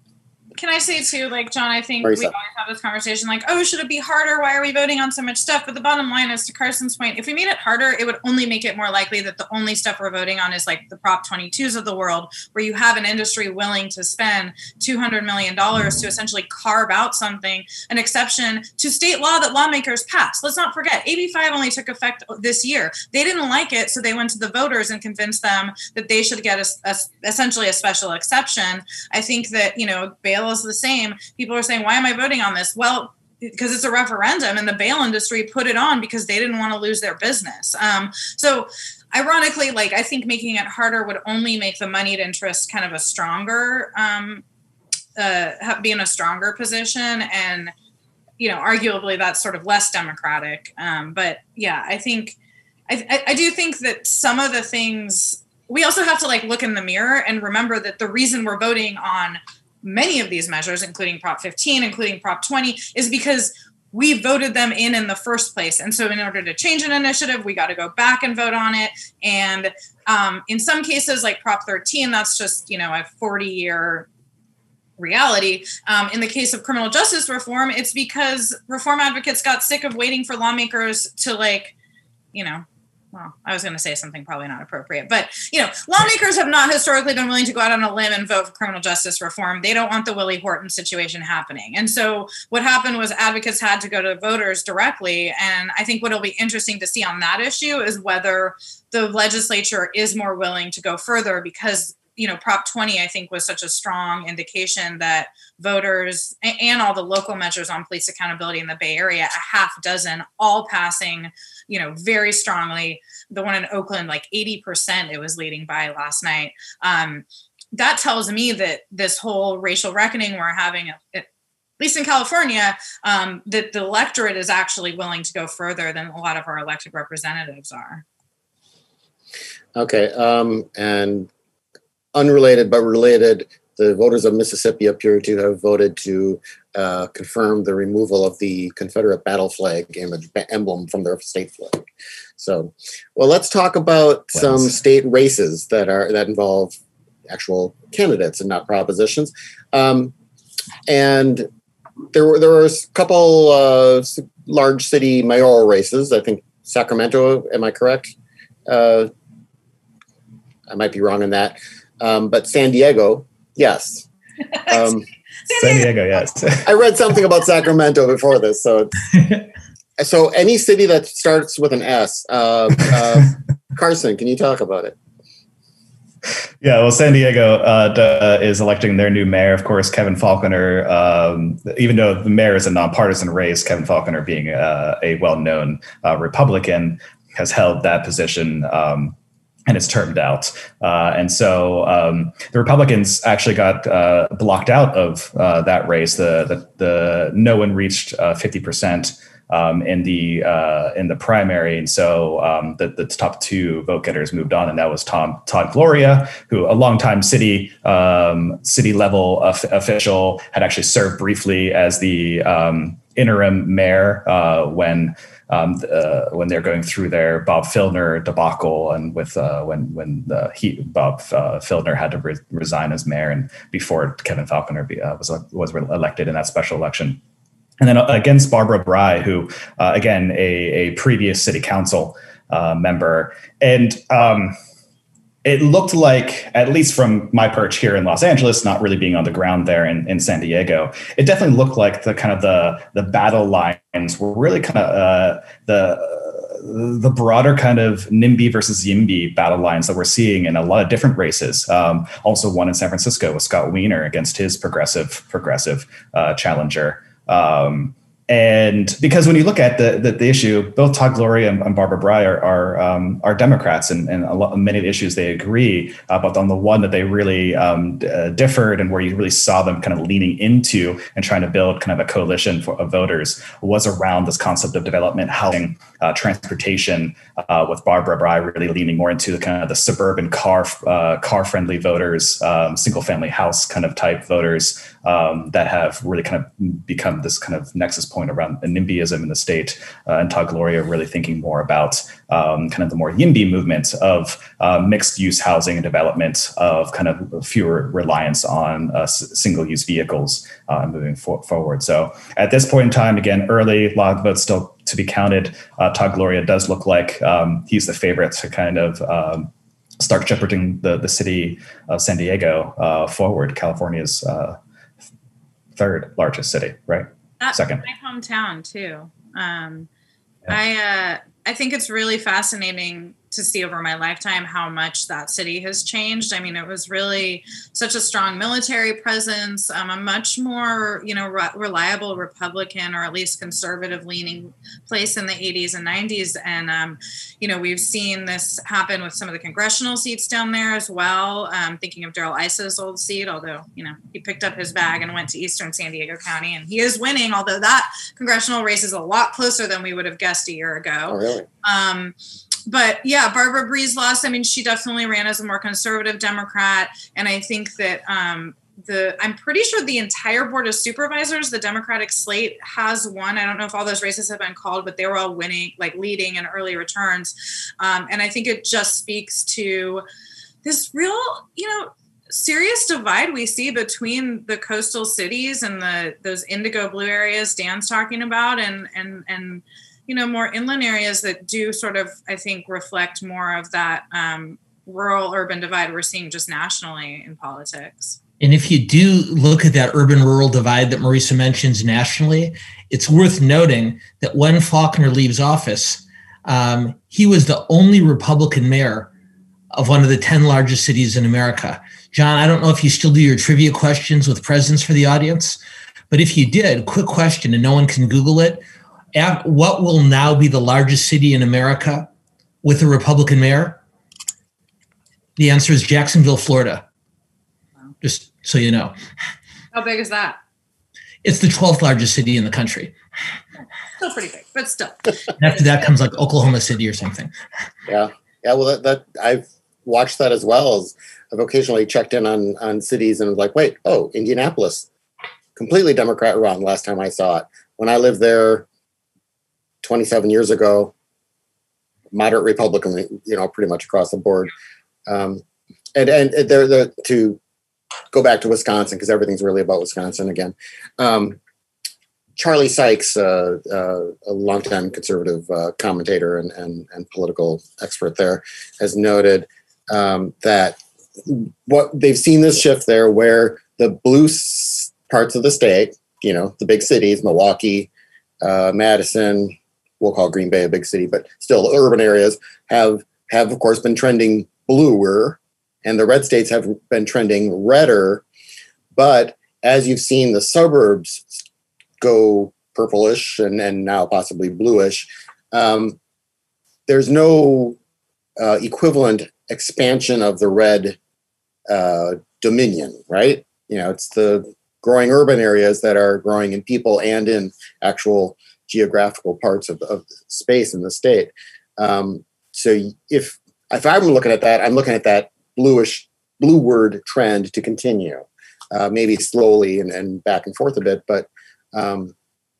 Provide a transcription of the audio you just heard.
can I say too, like John, I think we always have this conversation like, oh, should it be harder? Why are we voting on so much stuff? But the bottom line is to Carson's point, if we made it harder, it would only make it more likely that the only stuff we're voting on is like the Prop 22s of the world, where you have an industry willing to spend $200 million to essentially carve out something, an exception to state law that lawmakers passed. Let's not forget, AB5 only took effect this year. They didn't like it, so they went to the voters and convinced them that they should get a, a, essentially a special exception. I think that, you know, bail is the same. People are saying, why am I voting on this? Well, because it's a referendum and the bail industry put it on because they didn't want to lose their business. Um, so ironically, like I think making it harder would only make the moneyed interest kind of a stronger, um, uh, be in a stronger position. And, you know, arguably that's sort of less democratic. Um, but yeah, I think, I, I do think that some of the things we also have to like look in the mirror and remember that the reason we're voting on many of these measures, including Prop 15, including Prop 20, is because we voted them in in the first place. And so, in order to change an initiative, we got to go back and vote on it. And um, in some cases, like Prop 13, that's just, you know, a 40 year reality. Um, in the case of criminal justice reform, it's because reform advocates got sick of waiting for lawmakers to, like, you know, well, I was going to say something probably not appropriate, but you know, lawmakers have not historically been willing to go out on a limb and vote for criminal justice reform. They don't want the Willie Horton situation happening. And so what happened was advocates had to go to voters directly. And I think what'll be interesting to see on that issue is whether the legislature is more willing to go further because you know prop 20 i think was such a strong indication that voters and all the local measures on police accountability in the bay area a half dozen all passing you know, very strongly. The one in Oakland, like 80%, it was leading by last night. Um, that tells me that this whole racial reckoning we're having, at least in California, um, that the electorate is actually willing to go further than a lot of our elected representatives are. Okay, um, and unrelated but related, the voters of Mississippi appear to have voted to uh, confirm the removal of the Confederate battle flag image emblem from their state flag. So, well, let's talk about some state races that are that involve actual candidates and not propositions. Um, and there were there were a couple uh, large city mayoral races. I think Sacramento. Am I correct? Uh, I might be wrong in that. Um, but San Diego, yes. Um, San Diego, yes. I read something about Sacramento before this, so so any city that starts with an S. Uh, uh, Carson, can you talk about it? Yeah, well, San Diego uh, is electing their new mayor. Of course, Kevin Faulconer. Um, even though the mayor is a nonpartisan race, Kevin Faulconer, being uh, a well-known uh, Republican, has held that position um, and it's termed out. Uh, and so um, the Republicans actually got uh, blocked out of uh, that race. The, the, the no one reached uh, fifty percent. Um, in the uh, in the primary, and so um, the, the top two vote getters moved on, and that was Tom Todd Gloria, who a longtime city um, city level official had actually served briefly as the um, interim mayor uh, when um, uh, when they're going through their Bob Filner debacle, and with uh, when when the, he Bob uh, Filner had to re- resign as mayor, and before Kevin Faulconer be, uh, was was elected in that special election, and then uh, against Barbara Bry, who uh, again a a previous city council member, and. Um, it looked like, at least from my perch here in Los Angeles, not really being on the ground there in, in San Diego, it definitely looked like the kind of the the battle lines were really kind of uh, the the broader kind of NIMBY versus YIMBY battle lines that we're seeing in a lot of different races. Um, also, one in San Francisco with Scott Wiener against his progressive progressive uh, challenger. Um, and because when you look at the the, the issue, both Todd Gloria and, and Barbara Bry are are, um, are Democrats, and, and a lot, many of the issues they agree. Uh, but on the one that they really um, uh, differed, and where you really saw them kind of leaning into and trying to build kind of a coalition for, of voters, was around this concept of development, housing, uh, transportation. Uh, with Barbara Bry really leaning more into the kind of the suburban car uh, car friendly voters, um, single family house kind of type voters um, that have really kind of become this kind of nexus point around the NIMBYism in the state. Uh, and Todd Gloria really thinking more about um, kind of the more YIMBY movement of uh, mixed use housing and development of kind of fewer reliance on uh, single use vehicles uh, moving for- forward. So at this point in time, again, early, of votes still to be counted. Uh, Todd Gloria does look like um, he's the favorite to kind of um, start shepherding the, the city of San Diego uh, forward. California's third largest city, right? That's Second. My hometown too. Um, yeah. I uh, I think it's really fascinating to see over my lifetime how much that city has changed. I mean, it was really such a strong military presence, um, a much more, you know, re- reliable Republican or at least conservative leaning place in the 80s and 90s. And, um, you know, we've seen this happen with some of the congressional seats down there as well. Um, thinking of Darrell Issa's old seat, although, you know, he picked up his bag and went to Eastern San Diego County and he is winning, although that congressional race is a lot closer than we would have guessed a year ago. Oh, really? But yeah, Barbara Bry's lost. I mean, she definitely ran as a more conservative Democrat, and I think that um, the I'm pretty sure the entire board of supervisors, the Democratic slate, has won. I don't know if all those races have been called, but they were all winning, like leading in early returns, um, and I think it just speaks to this real, you know, serious divide we see between the coastal cities and the those indigo blue areas Dan's talking about, and and and you know more inland areas that do sort of i think reflect more of that um, rural urban divide we're seeing just nationally in politics. And if you do look at that urban rural divide that marisa mentions nationally it's worth noting that when faulconer leaves office um, he was the only republican mayor of one of the 10 largest cities in america. John i don't know if you still do your trivia questions with presidents for the audience but if you did quick question and no one can google it what will now be the largest city in America with a Republican mayor? The answer is Jacksonville, Florida. Just so you know. How big is that? It's the 12th largest city in the country. Still pretty big, but still. After that comes like Oklahoma City or something. Yeah. Yeah. Well, that, that I've watched that as well as I've occasionally checked in on, on cities and was like, wait, oh, Indianapolis, completely Democrat run last time I saw it. When I lived there 27 years ago, moderate Republican, you know, pretty much across the board. Um, and and they're the to go back to Wisconsin because everything's really about Wisconsin again. Um, Charlie Sykes, uh, uh, a longtime conservative uh, commentator and, and, and, political expert there, has noted um, that what they've seen this shift there where the blue parts of the state, you know, the big cities, Milwaukee, uh, Madison, we'll call Green Bay a big city, but still urban areas have have of course been trending bluer, and the red states have been trending redder. But as you've seen the suburbs go purplish and, and now possibly bluish, um, there's no uh, equivalent expansion of the red uh, dominion, right? You know, it's the growing urban areas that are growing in people and in actual geographical parts of, of space in the state. Um, so if if I'm looking at that, I'm looking at that bluish blue word trend to continue, uh, maybe slowly and, and back and forth a bit, but um,